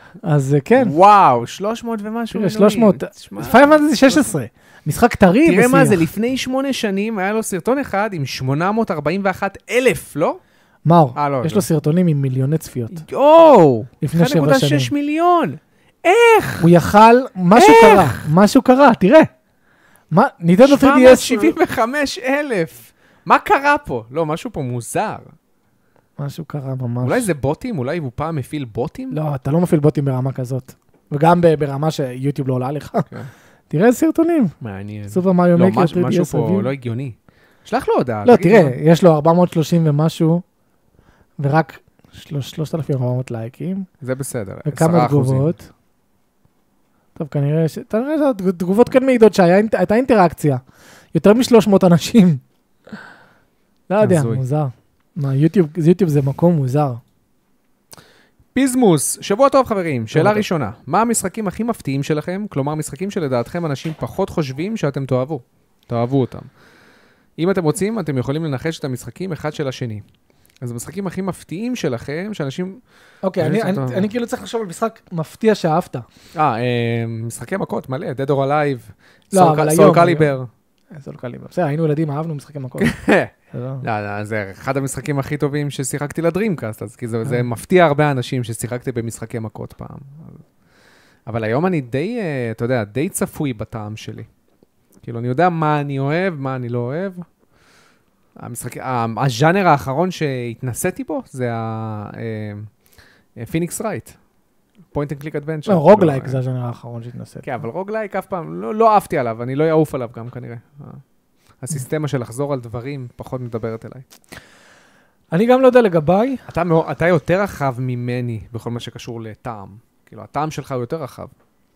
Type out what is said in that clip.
אז אה, כן, וואו, 300 ומשהו. תראה, מנויים. 300, תשמע, פייר פנטזי 16, משחק טרי תראה מה זה, ושיח. לפני שמונה שנים היה לו סרטון אחד עם 841 אלף, לא? מאור, אה, לא, יש לא. לו סרטונים עם מיליוני צפיות. יואו! לפני שבע 1.6 שנים. מיליון! הוא יכל, משהו קרה, משהו קרה, תראה. מה, ניתן לו 3DS, 775 אלף! מה קרה פה? לא, משהו פה מוזר. משהו קרה ממש. אולי זה בוטים? אולי הוא פעם מפעיל בוטים? לא, אתה לא מפעיל בוטים ברמה כזאת. וגם ב- ברמה שיוטיוב לא עולה לך. כן. תראה איזה סרטונים, מעניין. סופר מריו לא, מקר, מש- 3DS משהו פה review. לא הגיוני. שלח לו הודעה. לא, תגיד תראה, לו. יש לו 430 ומשהו, ורק שלוש- 3,400 לייקים, זה בסדר. וכמה 10%. תגובות. טוב, כנראה ש... תראה שהתגובות כן מעידות שהייתה אינטראקציה. יותר מ-300 אנשים. לא יודע, הזוי. מוזר. מה, יוטיוב יוטיוב זה מקום מוזר. פיזמוס, שבוע טוב חברים. שאלה טוב. ראשונה, מה המשחקים הכי מפתיעים שלכם? כלומר, משחקים שלדעתכם אנשים פחות חושבים שאתם תאהבו. תאהבו אותם. אם אתם רוצים, אתם יכולים לנחש את המשחקים אחד של השני. אז המשחקים הכי מפתיעים שלכם, שאנשים... אוקיי, אני- אני- אני- אני אני כאילו צריך לחשוב על משחק מפתיע שאהבת. אה, אה, משחקי מכות, מלא, Dead or Alive, לא, Soul- אבל Soul היום, Calibur. זה לא קליבר. בסדר, היינו ילדים, אהבנו משחקי מכות. זה לא- לא, לא, זה אחד המשחקים הכי טובים ששיחקתי לדרימקאסט, אז כי זה, זה אה. מפתיע הרבה אנשים ששיחקתי במשחקי מכות פעם. אבל היום אני די, אה, אתה יודע, די צפוי בטעם שלי. כאילו, אני יודע מה אני אוהב, מה אני לא אוהב. המשחק, ה- הז'אנר האחרון שהתנסיתי בו זה הפיניקס רייט. פוינט אנד קליק אדוונצ'ר. לא, רוגלייק זה הז'אנר האחרון שהתנסית. כן, אבל רוגלייק אף פעם, לא, לא עפתי עליו, אני לא אעוף עליו גם כנראה. ה- הסיסטמה של לחזור על דברים פחות מדברת אליי. אני גם לא יודע לגביי. אתה, מאו- אתה יותר רחב ממני בכל מה שקשור לטעם. כאילו, הטעם שלך הוא יותר רחב.